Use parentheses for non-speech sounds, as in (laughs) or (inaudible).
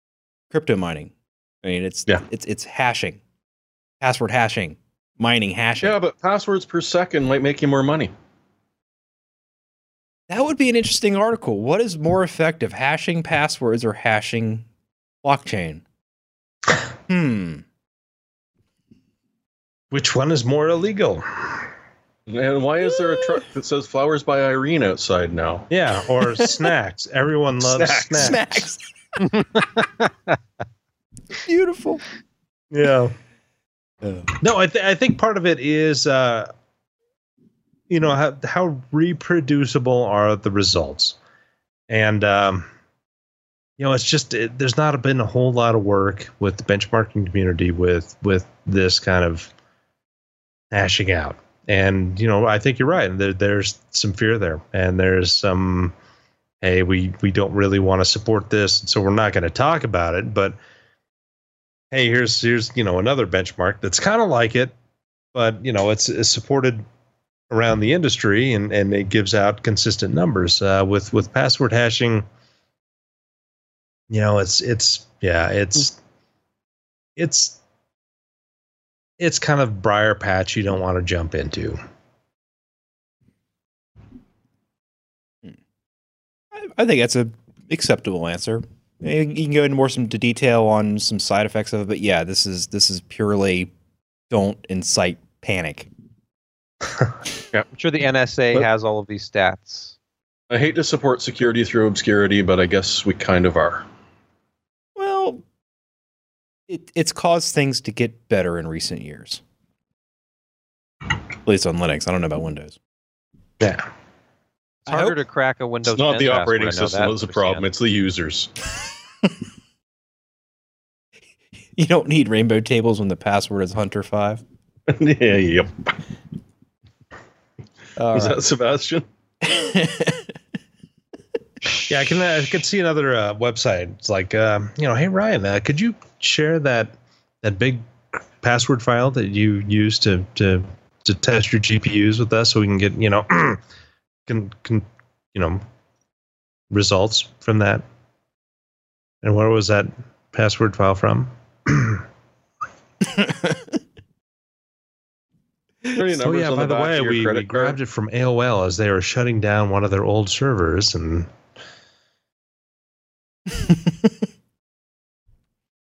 Crypto mining. I mean, it's Yeah. it's it's hashing. password hashing, mining hashing. Yeah, but passwords per second might make you more money. That would be an interesting article. What is more effective, hashing passwords or hashing blockchain? (sighs) Hmm. Which one is more illegal? And why is there a truck that says "Flowers by Irene" outside now? Yeah, or (laughs) snacks. Everyone loves Snacks. snacks. Snacks. (laughs) Beautiful. Yeah. Uh, No, I, th- I think part of it is, uh, you know, how, how reproducible are the results, and um, you know, it's just it, there's not been a whole lot of work with the benchmarking community with with this kind of hashing out, and you know, I think you're right. There, there's some fear there, and there's some, hey, we we don't really want to support this, so we're not going to talk about it, but hey, here's here's you know another benchmark that's kind of like it, but you know it's, it's supported around the industry and and it gives out consistent numbers uh, with with password hashing. You know, it's it's yeah, it's it's it's kind of briar patch you don't want to jump into. I, I think that's a acceptable answer. You can go into more some to detail on some side effects of it, but yeah, this is this is purely don't incite panic. (laughs) Yeah, I'm sure the NSA But- has all of these stats. I hate to support security through obscurity, but I guess we kind of are. Well, it, it's caused things to get better in recent years. At least on Linux. I don't know about Windows. Yeah. It's harder to crack a Windows. It's not the operating system that that's the problem; it's the users. (laughs) You don't need rainbow tables when the password is Hunter5. (laughs) yeah, yep. All Is right. that Sebastian? (laughs) Yeah, I can I could see another uh, website. It's like, uh, you know, hey Ryan, uh, could you share that that big password file that you use to to to test your GPUs with us, so we can get you know, (clears throat) can can you know, results from that. And where was that password file from? (clears throat) Oh yeah, by the back way, we, we grabbed it from AOL as they were shutting down one of their old servers, and (laughs)